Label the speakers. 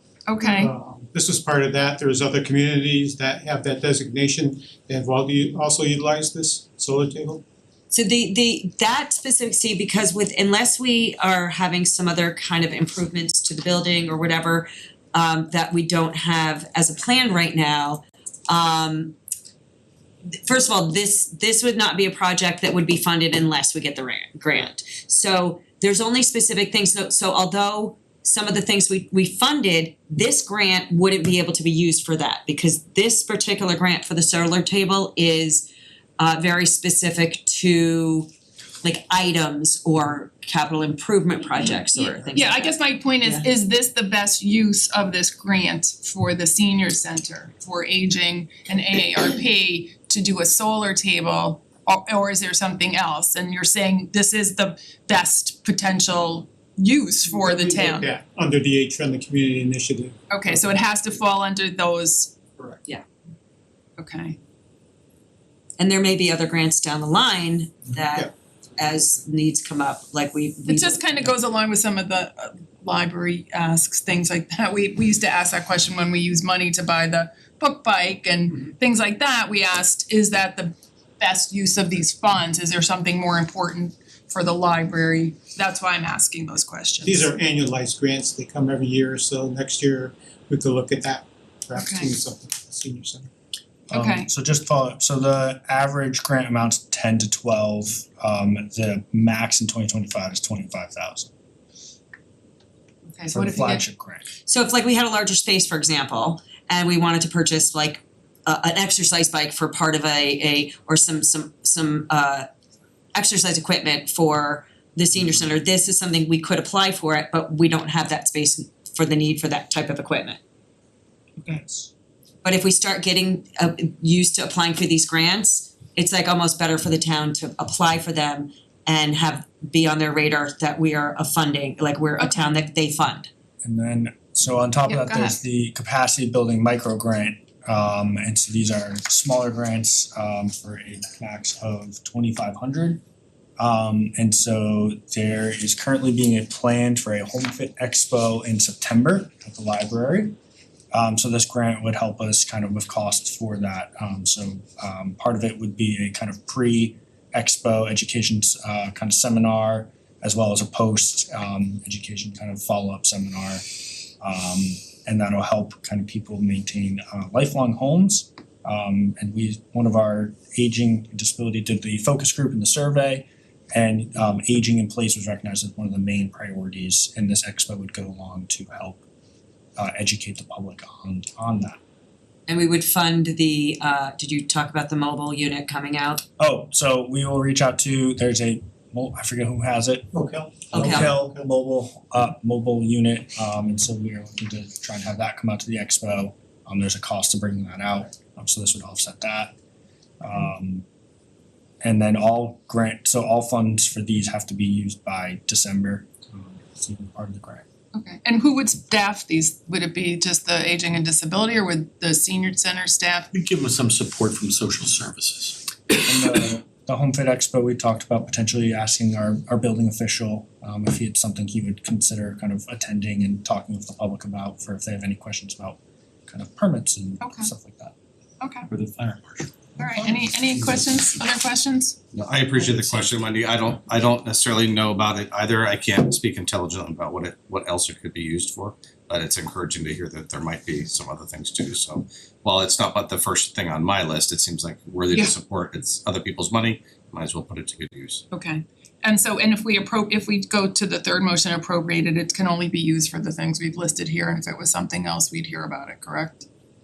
Speaker 1: Okay,
Speaker 2: Um, This was part of that. There's other communities that have that designation. They have all the- also utilized this solar table.
Speaker 3: So the the that specific C, because with unless we are having some other kind of improvements to the building or whatever um that we don't have as a plan right now, um th- first of all, this this would not be a project that would be funded unless we get the ran- grant. So there's only specific things, so so although some of the things we we funded, this grant wouldn't be able to be used for that because this particular grant for the solar table is uh very specific to like items or capital improvement projects or things like that.
Speaker 1: yeah, I guess my point is, is this the best use of this grant for the senior center for aging and AARP to do a solar table? Or or is there something else? And you're saying this is the best potential use for the
Speaker 2: We looked
Speaker 1: town?
Speaker 2: at under the H on the community initiative.
Speaker 1: Okay, so it has to fall under those?
Speaker 2: Correct.
Speaker 3: Yeah.
Speaker 1: Okay,
Speaker 3: And there may be other grants down the line
Speaker 2: Yeah.
Speaker 3: that as needs come up, like we we
Speaker 1: it just kind of goes along with some of the uh, library asks, things like that. We we used to ask that question when we used money to buy the book bike
Speaker 2: Mm-hmm.
Speaker 1: and things like that. We asked, is that the best use of these funds? Is there something more important for the library? That's why I'm asking those questions.
Speaker 2: These are annualized grants. They come every year, so next year we could look at that, perhaps
Speaker 1: Okay.
Speaker 2: doing something for the senior center.
Speaker 4: Um,
Speaker 1: Okay.
Speaker 4: so just follow up. So the average grant amount's ten to twelve. Um, the max in twenty twenty five is twenty five thousand
Speaker 1: Okay, so
Speaker 4: for
Speaker 1: what
Speaker 4: the
Speaker 1: if you get,
Speaker 4: flagship grant.
Speaker 3: So if like we had a larger space, for example, and we wanted to purchase like a an exercise bike for part of a a or some some some uh exercise equipment for the senior center, this is something we could apply for it, but we don't have that space for the need for that type of equipment. But if we start getting uh used to applying for these grants, it's like almost better for the town to apply for them and have be on their radar that we are a funding, like we're a town that they fund.
Speaker 4: And then so on top
Speaker 1: Yeah,
Speaker 4: of
Speaker 1: go
Speaker 4: that, there's the capacity building micro grant. Um, and so these are smaller grants um, for a max of twenty five hundred. Um, and so there is currently being a plan for a home fit expo in September at the library. Um so this grant would help us kind of with costs for that. Um so um part of it would be a kind of pre-expo education uh kind of seminar as well as a post um education kind of follow-up seminar. Um and that'll help kind of people maintain uh lifelong homes. Um and we, one of our aging and disability did the focus group and the survey. And um aging in place was recognized as one of the main priorities and this expo would go along to help uh educate the public on on that.
Speaker 3: And we would fund the uh did you talk about the mobile unit coming out?
Speaker 4: Oh, so we will reach out to, there's a, well, I forget who has it,
Speaker 2: Okay.
Speaker 3: Okay.
Speaker 4: Oakdale mobile uh mobile unit, um and so we are looking to try and have that come out to the expo. Um there's a cost to bringing that out, um so this would offset that. Um and then all grant, so all funds for these have to be used by December, um it's even part of the grant.
Speaker 1: okay, and who would staff these? Would it be just the aging and disability or would the senior center staff?
Speaker 5: We give them some support from social services.
Speaker 4: And the the Home Fit Expo, we talked about potentially asking our our building official um if he had something he would consider kind of attending and talking with the public about for if they have any questions about kind of permits and
Speaker 1: Okay.
Speaker 4: stuff like that.
Speaker 1: Okay,
Speaker 5: For the fire marshal.
Speaker 1: all right, any any questions, other questions?
Speaker 6: No, I appreciate the question, Wendy. I don't, I don't necessarily know about it either. I can't speak intelligently about what it, what else it could be used for. But it's encouraging to hear that there might be some other things too. So while it's not but the first thing on my list, it seems like worthy
Speaker 1: Yeah.
Speaker 6: to support. It's other people's money. Might as well put it to good use.
Speaker 1: Okay, and so, and if we appro, if we go to the third motion appropriated, it can only be used for the things we've listed here, and if it was something else, we'd hear about it, correct?